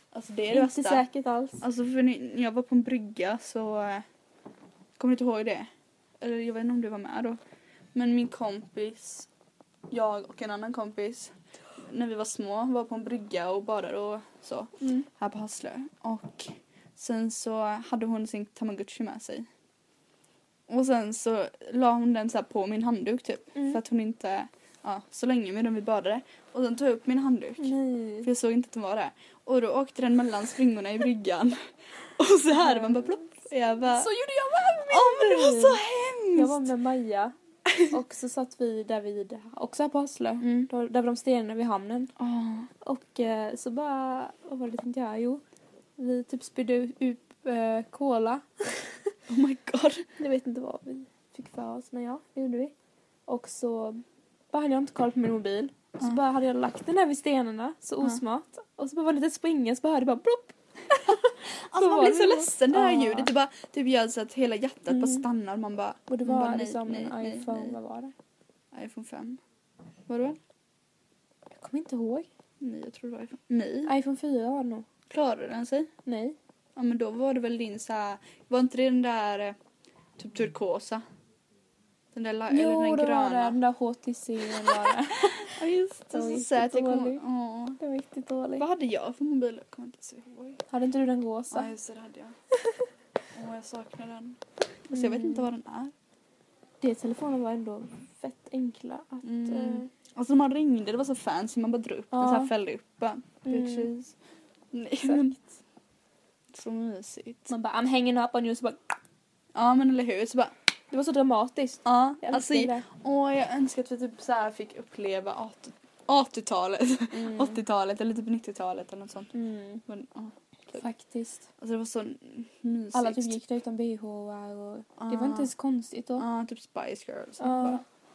Alltså det är det Inte värsta. säkert alls. Alltså för ni- när jag var på en brygga så eh, kommer du inte ihåg det? Eller jag vet inte om du var med då. Men min kompis, jag och en annan kompis när vi var små var på en brygga och badade och så Mm. här på Hasslö. Och sen så hade hon sin Tamagotchi med sig. Och sen så la hon den så här på min handduk typ. Mm. För att hon inte, ja, så länge medan vi badade. Och sen tog jag upp min handduk. Mm. Nej. För jag såg inte att den var där. Och då åkte den mellan springorna i bryggan. Och så här, man bara Mm. plopp. Och jag bara... Så gjorde jag med Ja men det var så Jag var hemskt! med Maja och så satt vi där vid, också här på Hasslö. Mm. Då- Där var de stenarna vid hamnen. Åh. Och eh, så bara, vad var det tänkte jag? Jo, vi typ spydde upp eh, cola. Oh my god. Jag vet inte vad vi fick för oss, men ja, det gjorde vi. Och så bara hade jag inte koll på min mobil. Så Ja. bara hade jag lagt den där vid stenarna, så Ja. osmart. Och så bara var det lite springa, så bara hörde jag bara plopp. Alltså man var blir det så då. ledsen det här Ja. ljudet. Det bara typ gör så att hela hjärtat bara Ah. Mm. stannar. Man bara... Och det man var bara, nej, liksom nej, en nej, iPhone, nej. vad var det? iPhone 5. Var det väl? Jag kommer inte ihåg. Nej, jag tror det var iPhone. Nej. iPhone 4 var det nog. Klarade den sig? Nej. Ja, men då var det väl din så här... Var inte det den där eh, typ turkosa? Den där la- eller jo, det den där var det. gröna. Den där HTC var det. Ja, just Den var Så söt. Jag kommer... jättedålig. Ja. Den var riktigt dålig. Vad hade jag för mobil? Jag kommer inte ens ihåg. Hade inte du den Ja, rosa? just det. det hade jag. Åh, jag saknar den. Alltså, jag vet Mm. inte vad den är. De telefonen var ändå fett enkla att... Mm. eh, Alltså, när man ringde, det var så fancy. Man bara drog upp den, Ja. så här fällde upp den. Mm. Bitches. Nej, men... Så mysigt. Man bara I'm hanging up on you, så bara... Ja, men eller hur? Så bara... Det var så dramatiskt. Ja, Jag alltså... älskar det. Åh, jag önskar att vi typ så här fick uppleva 80 80-talet. 80-talet eller typ 90-talet eller något sånt. Mm. Men, ja. Faktiskt. Alltså det var så mysigt. Alla typ gick där utan bh och... Det var inte ens konstigt då. Ja, typ Spice Girls. Ja, Bara.